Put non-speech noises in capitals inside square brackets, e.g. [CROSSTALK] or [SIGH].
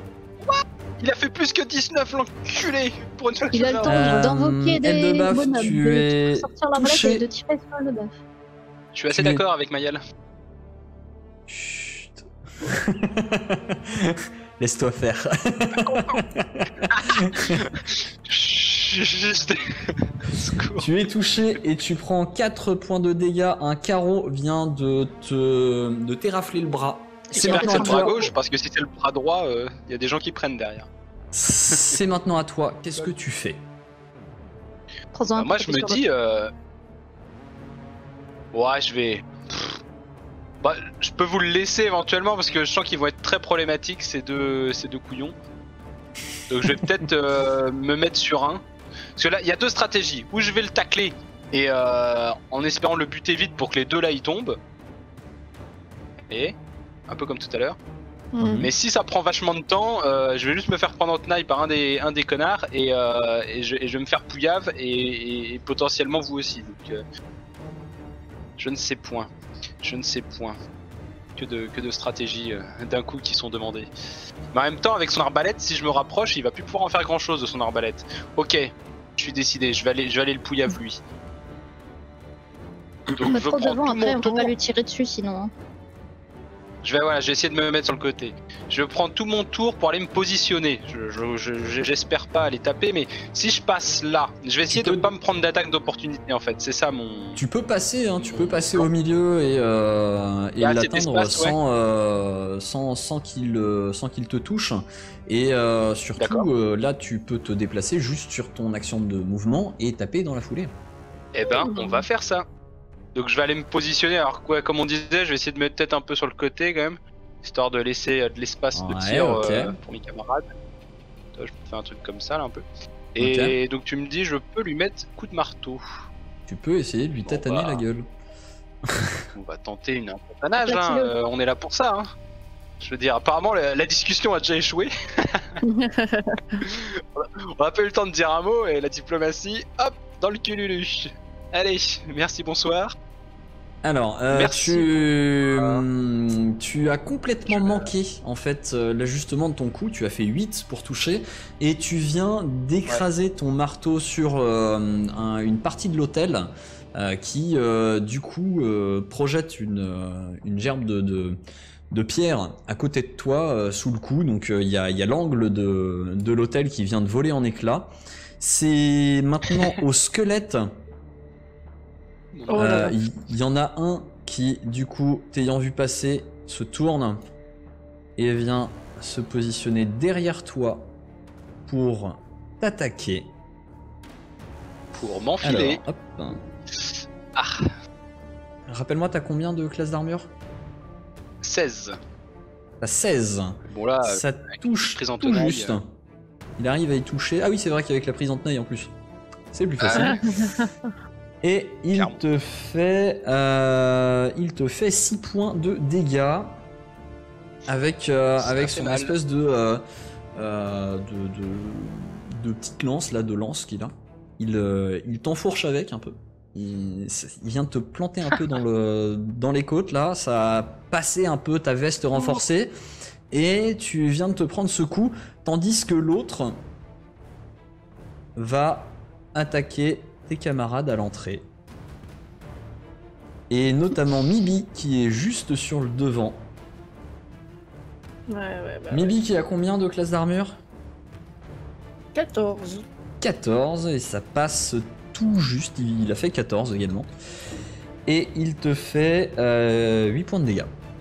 Il a fait plus que 19, l'enculé Pour une fois Il a le temps Euh, d'invoquer des Eldebaf, bonhommes, tu de es sortir la touché. et de tirer sur le bœuf. Je suis assez es- d'accord avec Mayal. Chut. [LAUGHS] Laisse-toi faire. Juste. Tu es touché et tu prends 4 points de dégâts. Un carreau vient de te de t'érafler le bras. C'est maintenant à le bras toi. gauche, parce que si c'est le bras droit, il y a des gens qui prennent derrière. C'est maintenant à toi. Qu'est-ce que tu fais Bah, moi, je me dis. Euh... Ouais, je vais. Bah, je peux vous le laisser éventuellement parce que je sens qu'ils vont être très problématiques ces deux, ces deux couillons. Donc je vais peut-être euh, me mettre sur un. Parce que là, il y a deux stratégies. Où je vais le tacler et euh, en espérant le buter vite pour que les deux là ils tombent. Et un peu comme tout à l'heure. Hmm. Mais si ça prend vachement de temps, euh, je vais juste me faire prendre en tenaille par un des, un des connards et, euh, et, je, et je vais me faire pouillave et, et- potentiellement vous aussi. Donc, euh, je ne sais point. Je ne sais point. Que de, que de stratégies d'un coup qui sont demandées. Mais en même temps, avec son arbalète, si je me rapproche, il va plus pouvoir en faire grand chose de son arbalète. Ok, je suis décidé, je vais aller, je vais aller le pouillave lui. Donc On est je prends devant, tout après mon on peut tour. pas lui tirer dessus sinon. hein. Je vais voilà, j'ai essayé de me mettre sur le côté. Je prends tout mon tour pour aller me positionner. Je- je- je- J'espère pas aller taper, mais si je passe là, je vais essayer Tu de peux- pas me prendre d'attaque d'opportunité en fait. C'est ça mon. Tu peux passer, hein, tu peux passer au milieu et, euh, et assez l'atteindre ouais. sans, euh, sans, sans qu'il euh, sans qu'il te touche. Et euh, surtout, là, tu peux te déplacer juste sur ton action de mouvement et taper dans la foulée. Eh ben, on va faire ça. Donc je vais aller me positionner. Alors quoi, comme on disait, je vais essayer de mettre tête un peu sur le côté quand même, histoire de laisser euh, de l'espace de tir euh, pour mes camarades. Toi, je fais un truc comme ça là un peu. Et donc tu me dis, je peux lui mettre coup de marteau. Tu peux essayer de lui Bon, tataner bah. la gueule. [LAUGHS] On va tenter une un tatanage, hein, euh, on est là pour ça. Hein. Je veux dire, apparemment la, la discussion a déjà échoué. [LAUGHS] [LAUGHS] On a pas eu le temps de dire un mot et la diplomatie, hop, dans le cululu. Allez, merci, bonsoir. Alors, euh, Merci tu, hum, tu as complètement manqué en fait euh, l'ajustement de ton coup. Tu as fait 8 pour toucher et tu viens d'écraser ton marteau sur euh, un- une partie de l'hôtel euh, qui, du coup, projette une, une gerbe de, de, de pierre à côté de toi sous le coup. Donc, il y a, il y a l'angle de, de l'hôtel qui vient de voler en éclats. C'est maintenant au squelette Oh là euh, là. Il y, en a un qui, du coup, t'ayant vu passer, se tourne et vient se positionner derrière toi pour t'attaquer. Pour m'enfiler. Ah, Rappelle-moi, t'as combien de classes d'armure? 16. T'as 16. Bon là, Ça touche prise en tout juste. euh. Il arrive à y toucher. Ah oui, c'est vrai qu'avec la prise en tenaille en plus. C'est plus facile. [LAUGHS] Et il Clairement. te fait, euh, il te fait 6 points de dégâts avec, euh, avec son mal. espèce de, euh, euh, de, de, de petite lance là, de lance qu'il a. Il, euh, il t'enfourche avec un peu. il, il vient de te planter un peu dans, le, [LAUGHS] dans les côtes là, ça a passé un peu ta veste renforcée et tu viens de te prendre ce coup tandis que l'autre va attaquer tes camarades à l'entrée. Et notamment Mibi qui est juste sur le devant. Ouais, ouais, bah. Mibi qui a combien de classes d'armure? 14. 14 et ça passe tout juste, il a fait 14 également. Et il te fait euh, 8 points de dégâts.